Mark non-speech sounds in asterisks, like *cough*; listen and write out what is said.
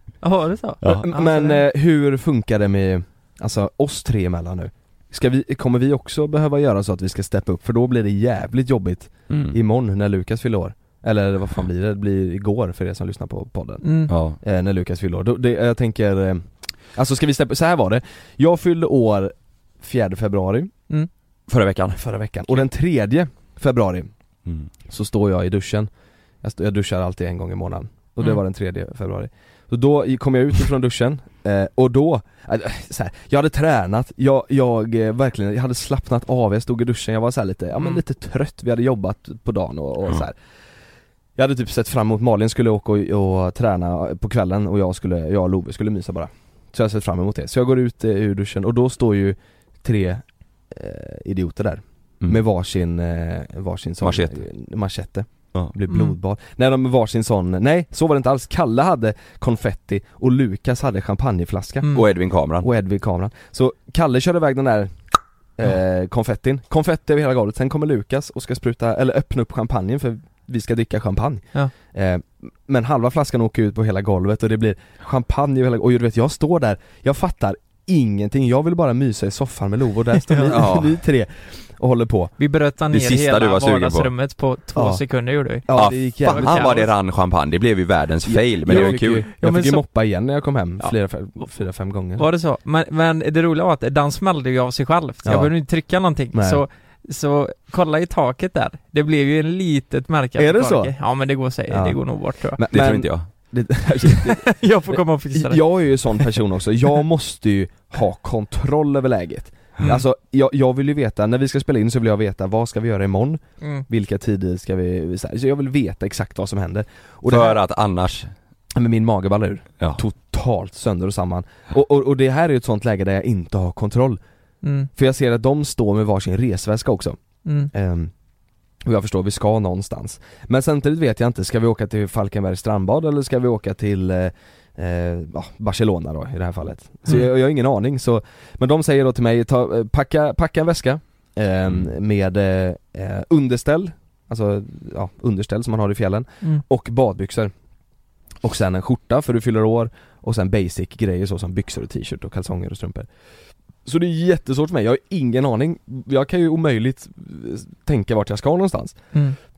Jaha, det så? Ja. Men, Alltså, men det- eh, hur funkar det med, alltså oss tre emellan nu? Ska vi, kommer vi också behöva göra så att vi ska steppa upp? För då blir det jävligt jobbigt Mm. imorgon när Lukas fyller år. Eller vad fan blir det? Det blir igår för er som lyssnar på podden. Mm. Ja. eh, när Lukas fyllde år. Då, det, jag tänker, eh, alltså ska vi släppa, så här var det. Jag fyllde år 4 februari Förra veckan. förra veckan och den 3 februari Mm. så står jag i duschen. Jag, st- jag duschar alltid en gång i månaden och det Mm. var den 3 februari. Så då i- kom jag ut ifrån duschen eh, och då, äh, så här, jag hade tränat, jag, jag eh, verkligen, jag hade slappnat av, jag stod i duschen, jag var så här lite, ja men Mm. lite trött, vi hade jobbat på dagen och, och Ja. så här. Jag hade typ sett fram emot Malin skulle åka och, och träna på kvällen och jag skulle, jag och Love skulle mysa bara. Så jag har sett fram emot det. Så jag går ut eh, ur duschen och då står ju tre eh, idioter där Mm. med varsin, eh, varsin sån Machete. eh, machete. Ja. Det blir Mm. blodbad. Nej de med varsin sån, nej så var det inte alls. Kalle hade konfetti och Lukas hade champagneflaska Mm. Och Edvin kameran. och Edvin kameran. Så Kalle körde iväg den där eh, konfettin, konfetti över hela golvet. Sen kommer Lukas och ska spruta, eller öppna upp champagnen för vi ska dricka champagne. Ja. Eh, men halva flaskan åker ut på hela golvet och det blir champagne över hela Och du vet jag står där, jag fattar ingenting. Jag vill bara mysa i soffan med Love och där *laughs* står ni, Ja. ni tre och håller på. Vi bröt ner sista hela du var sugen på. vardagsrummet på, två Ja. sekunder gjorde vi. Ja, Ja, det gick fan, jävligt Han var det rann champagne, det blev ju världens fail men det var ju fick ju- kul. Ja, Jag men fick ju så- moppa igen när jag kom hem Ja. flera, fem, fyra, fem gånger Var det så? Men, men det roliga var att den smällde ju av sig själv. Ja. Jag behövde inte trycka någonting. Nej. Så, så kolla i taket där. Det blev ju en litet märke. Är på det så? taket. Ja men det går sig. Ja. Det går nog bort tror jag. Men, Det tror men inte jag. *laughs* jag får komma och fixa det. jag är ju sån person också, jag måste ju ha kontroll över läget Mm. Alltså jag, jag vill ju veta, när vi ska spela in så vill jag veta vad ska vi göra imorgon? Mm. Vilka tider ska vi, så här, så jag vill veta exakt vad som händer och det För här, att annars, men min mage ballar ur ja. totalt sönder och samman och, och, och det här är ju ett sånt läge där jag inte har kontroll Mm. För jag ser att de står med varsin resväska också Mm. Ehm, och jag förstår, vi ska någonstans. Men samtidigt vet jag inte, ska vi åka till Falkenbergs strandbad eller ska vi åka till eh, eh, ja, Barcelona då i det här fallet? Så Mm. jag, jag har ingen aning så, men de säger då till mig, ta, eh, packa, packa en väska ehm, med eh, eh, underställ, alltså ja, underställ som man har i fjällen Mm. och badbyxor. Och sen en skjorta för du fyller år och sen basic grejer så som byxor och t-shirt och kalsonger och strumpor. Så det är jättesvårt för mig, jag har ingen aning. Jag kan ju omöjligt eh, tänka vart jag ska någonstans. Mm.